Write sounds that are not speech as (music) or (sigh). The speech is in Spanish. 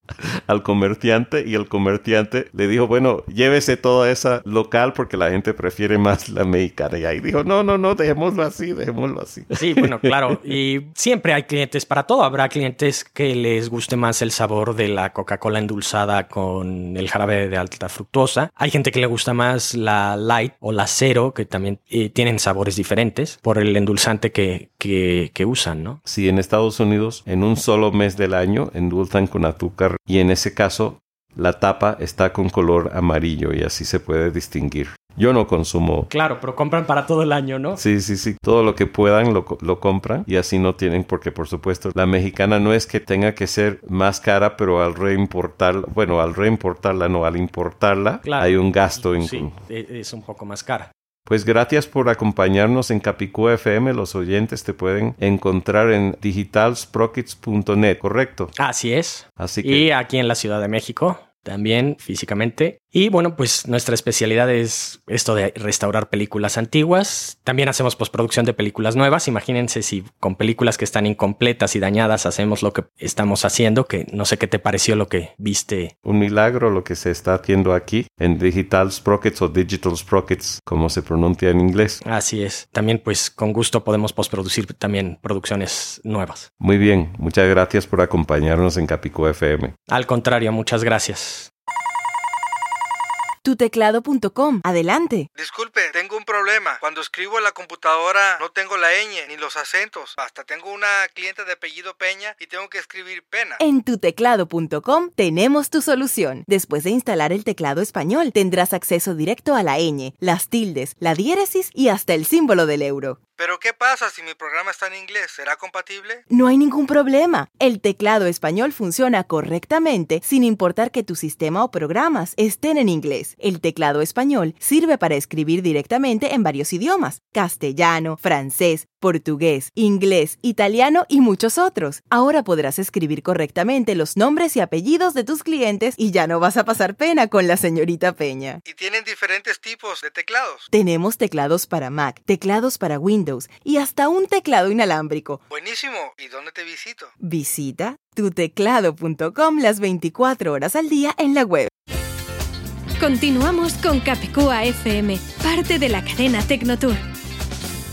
(laughs) al comerciante y el comerciante le dijo, bueno, llévese toda esa local porque la gente prefiere más la mexicana. Y ahí dijo, no, no, no, dejémoslo así, dejémoslo así. Sí, bueno, claro. Y siempre hay clientes para todo. Habrá clientes que les guste más el sabor de la Coca-Cola endulzada con el jarabe de alta fructosa. Hay gente que le gusta más la light o la cero, que también eh, tienen sabores diferentes por el endulzante que, que, que usan, ¿no? Sí, en Estados Unidos, en un solo mes del año, endulzan con azúcar y en ese caso la tapa está con color amarillo y así se puede distinguir. Yo no consumo. Claro, pero compran para todo el año, ¿no? Sí, sí, sí. Todo lo que puedan lo, lo, compran y así no tienen, porque por supuesto la mexicana no es que tenga que ser más cara, pero al reimportarla, bueno, al reimportarla, no, al importarla, Claro. hay un gasto en. Sí, e- es un poco más cara. Pues gracias por acompañarnos en Capicú FM. Los oyentes te pueden encontrar en digitalsprockets.net, ¿correcto? Así es. Así que Y aquí en la Ciudad de México, también físicamente. Y bueno, pues nuestra especialidad es esto de restaurar películas antiguas. También hacemos postproducción de películas nuevas. Imagínense si con películas que están incompletas y dañadas hacemos lo que estamos haciendo, que no sé qué te pareció lo que viste. un milagro lo que se está haciendo aquí en Digital Sprockets o Digital Sprockets, como se pronuncia en inglés. Así es. También pues con gusto podemos postproducir también producciones nuevas. Muy bien, muchas gracias por acompañarnos en Capicú FM. Al contrario, muchas gracias. Tuteclado.com. Adelante. Disculpe, tengo un problema. Cuando escribo en la computadora no tengo la ñ ni los acentos. Hasta tengo una cliente de apellido Peña y tengo que escribir pena. En tuteclado.com tenemos tu solución. Después de instalar el teclado español, tendrás acceso directo a la ñ, las tildes, la diéresis y hasta el símbolo del euro. Pero ¿qué pasa si mi programa está en inglés? ¿Será compatible? No hay ningún problema. El teclado español funciona correctamente sin importar que tu sistema o programas estén en inglés. El teclado español sirve para escribir directamente en varios idiomas, castellano, francés, portugués, inglés, italiano y muchos otros. Ahora podrás escribir correctamente los nombres y apellidos de tus clientes y ya no vas a pasar pena con la señorita Peña. Y tienen diferentes tipos de teclados. Tenemos teclados para Mac, teclados para Windows y hasta un teclado inalámbrico. Buenísimo. ¿Y dónde te visito? Visita tuteclado.com las 24 horas al día en la web. Continuamos con Capicúa FM, parte de la cadena Tecnotour.